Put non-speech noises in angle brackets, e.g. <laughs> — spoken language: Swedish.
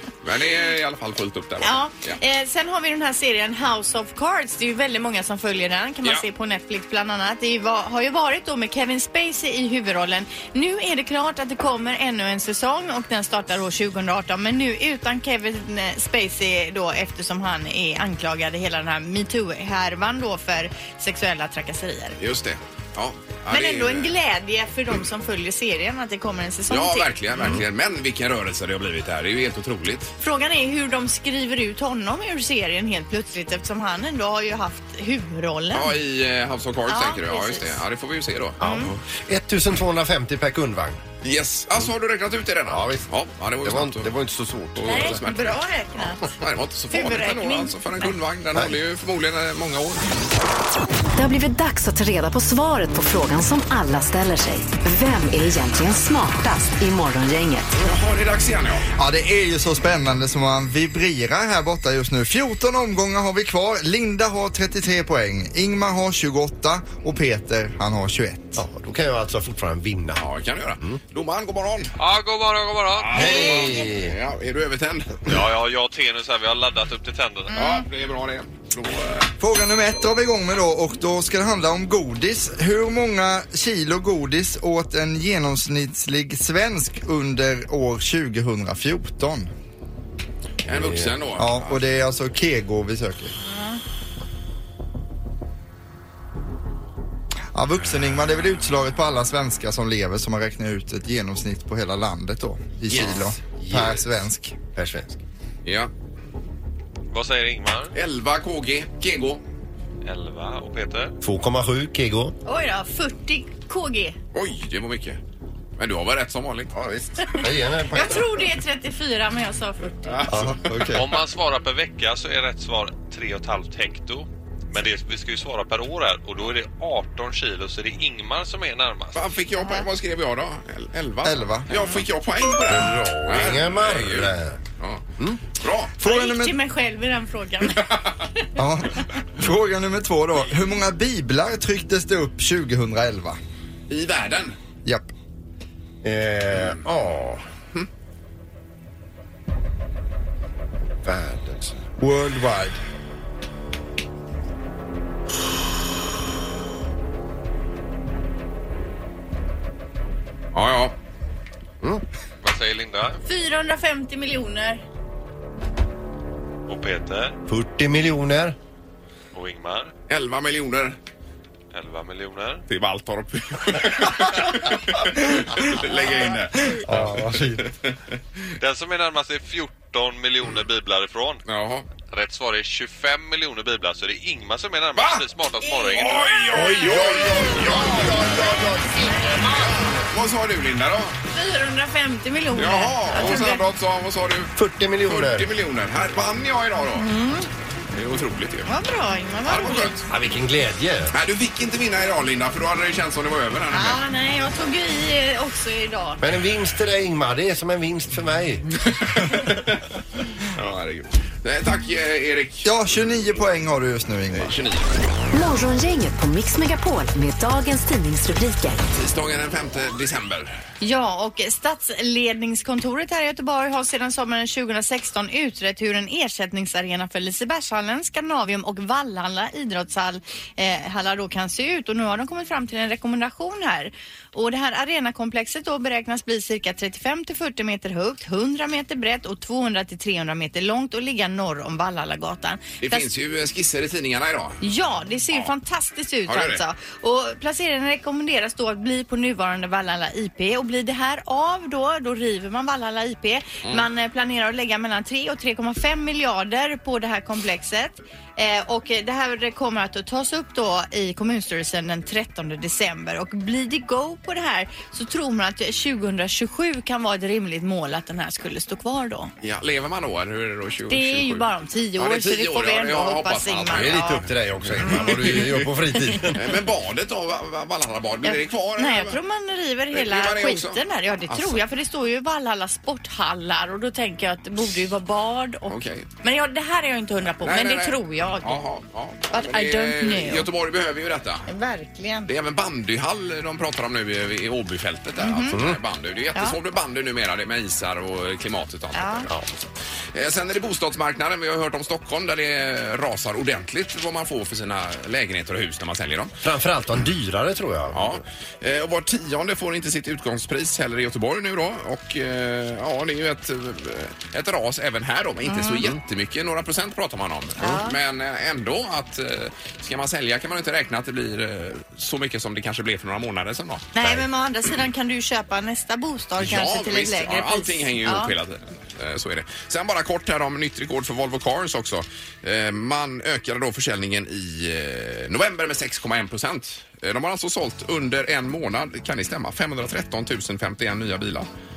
Men det är i alla fall fullt upp där. va? Ja. Ja. Eh, sen har vi den här serien House of Cards. Det är ju väldigt många som följer den. kan man Ja. se på Netflix bland annat. Det är ju va- har ju varit då med Kevin Spacey i huvudrollen. Nu är det klart att det kommer ännu en säsong och den startar år 2018. Men nu utan Kevin eh, Spacey då eftersom han är anklagad i hela den här metoo-härvan då för sexuella trakasserier. Just det. Ja. Ja, Men det är ändå ju- en glädje för de som följer serien att det kommer en säsong Ja, till. verkligen, verkligen. Men vilken rörelse det har blivit här. Det är ju helt otroligt. Frågan är hur de skriver ut honom ur serien helt plötsligt eftersom han ändå har ju haft huvudrollen. Ja, i eh, House of Cards Ja, tänker du. Ja, just precis. det. Ja, det får vi ju se då. 1250 per kundvagn. Yes. Alltså, har du räknat ut det redan? Ja, visst. Ja, ja, det var ju Det var, snabbt. inte- det var inte så svårt. och- Nej, och smärtfritt. bra räknat. Nej, det var inte så farligt ändå Huvudräkning. alltså, för en kundvagn. Den håller ju förmodligen eh, många år. Det har blivit dags att ta reda på svaret på frågan som alla ställer sig. Vem är egentligen smartast i Morgongänget? Jaha, det är dags igen ja. Ja, det är ju så spännande som man vibrerar här borta just nu. 14 omgångar har vi kvar. Linda har 33 poäng, Ingmar har 28 och Peter han har 21. Ja, då kan jag alltså fortfarande vinna. Ja, det kan du göra. Mm. Domaren, god morgon. Ja, god morgon, god morgon. Hej! Ja, är du övertänd? Mm. Ja, ja, jag och Tenus här, vi har laddat upp till tänderna. Ja, det är bra det. Då, eh, Fråga nummer ett drar vi igång med då och då ska det handla om godis. Hur många kilo godis åt en genomsnittlig svensk under år 2014? en vuxen då. Ja, och det är alltså Kego vi söker. Ja, vuxen Ingmar, det är väl utslaget på alla svenskar som lever som har räknat ut ett genomsnitt på hela landet då i kilo per Yes. svensk. Per svensk. Ja. Vad säger Ingmar? 11 KG, Kego. 11 och Peter? 2,7 kg. Oj då, 40 KG. Oj, det var mycket. Men du har väl rätt som vanligt? Ja, visst. Jag ger henne en poäng. Jag tror det är 34 men jag sa 40. Ja, <laughs> okej. Om man svarar per vecka så är rätt svar 3,5 hekto. Men det, vi ska ju svara per år här och då är det 18 kilo så det är Ingmar som är närmast. Vad fick jag poäng? Vad skrev jag då? 11? Elva. Ja, fick jag poäng på det? Bra, Ingemar. Ja. Bra. Fråga Jag gick till nummer, mig själv i <laughs> den frågan. ja, fråga nummer två då. Hur många biblar trycktes det upp 2011? I världen. Japp. Eh, ja. Världens... Worldwide. Ja, ja. Vad säger Linda? 450 miljoner. Och Peter? 40 miljoner. Och Ingmar? 11 miljoner 11 miljoner? till <laughs> Valtorp. Lägga in det. Ja, vad fint. Den som är närmast är 14 miljoner biblar ifrån. Jaha. Rätt svar är 25 miljoner biblar så det är Ingmar som är närmast. Va? Det är Smartast morgon. Oj, oj, oj, oj, oj, oj, oj, oj. Vad sa du Linda då? 450 miljoner. Jaha, Jag och trodde- Sandholt sa, vad sa du? 40 miljoner. 40 miljoner. Här vann jag idag då. Mm. Det är otroligt ju. Vad bra Ingmar, Ja, det vad var roligt. skönt. Ja, vilken glädje. Nej, du fick inte vinna idag Linda, för då hade det känts som det var över här nämligen. Ja, nej, jag tog ju i eh, också idag. Men en vinst till dig Ingmar, det är som en vinst för mig. Ja, herregud. Nej, Tack eh, Erik. Ja, 29 poäng har du just nu Ingmar. 29. Morgongänget på Mix Megapol med dagens tidningsrubriker. Tisdagen den 5 december. Ja, och statsledningskontoret här i Göteborg har sedan sommaren 2016 utrett hur en ersättningsarena för Lisebergshallen, Scandinavium och Vallhalla idrottshallar eh, hallar då kan se ut. Och nu har de kommit fram till en rekommendation här. Och det här arenakomplexet då beräknas bli cirka 35 till 40 meter högt, 100 meter brett och 200 till 300 meter långt och ligga norr om Valhallagatan. Det Där- finns ju eh, skisser i tidningarna idag. Ja, det ser ju fantastiskt ut Ja, det gör det. alltså. Och placeringen rekommenderas då att bli på nuvarande Vallhalla IP och blir det här av då, då river man Vallhalla IP. Mm. Man eh, planerar att lägga mellan 3 och 3,5 miljarder på det här komplexet. Eh, och eh, det här kommer att tas upp då i kommunstyrelsen den 13 december och blir det go på det här så tror man att eh, 2027 kan vara ett rimligt mål att den här skulle stå kvar då. Ja, lever man då? eller Hur är det då? 20, Det är ju 27? bara om 10 Ja, år det är så det 10 får år, vi ja, ändå jag hoppas hoppas man. Ingmar. Det är Ja. lite upp till dig också Ingmar, vad du gör på fritiden. Eh, Men badet då? Va- va- Valhallabad, blir Jag- det kvar? Nej, eller? jag tror man river Det- hela river man det också? skiten där. Ja, det Alltså. tror jag. För det står ju Valhalla sporthallar och då tänker jag att det borde ju vara bad. Och... Okej. Men ja, det här är jag inte hundra på, Nej, men nej, det nej. tror jag. Jaha, ja. But Men I det- don't know. Göteborg behöver ju detta. Verkligen. Det är även bandyhall de pratar om nu i, i Åbyfältet. Mhm. Där, alltså, där är bandy. Det är jättesvårt med bandy numera det är med isar och klimatet och allt Ja. det där. Eh, Sen är det bostadsmarknaden. Vi har hört om Stockholm där det rasar ordentligt vad man får för sina lägenheter och hus när man säljer dem. Framförallt de dyrare tror jag. Ja, eh, och var tionde får inte sitt utgångspris heller i Göteborg nu då. Och eh, ja, det är ju ett, eh, ett ras även här då, men inte Mm. så jättemycket. Några procent pratar man om. Men eh, ändå att eh, ska man sälja kan man ju inte räkna att det blir eh, så mycket som det kanske blev för några månader sedan då. Nej, men å andra sidan kan du ju köpa nästa bostad kanske till ett lägre Ja, pris. allting hänger ju ihop hela tiden. Eh, Så är det. Sen bara kort här om nytt rekord för Volvo Cars också. Eh, Man ökade då försäljningen i eh, november med 6,1 procent. De har alltså sålt under en månad, kan det stämma, 513 051 nya bilar.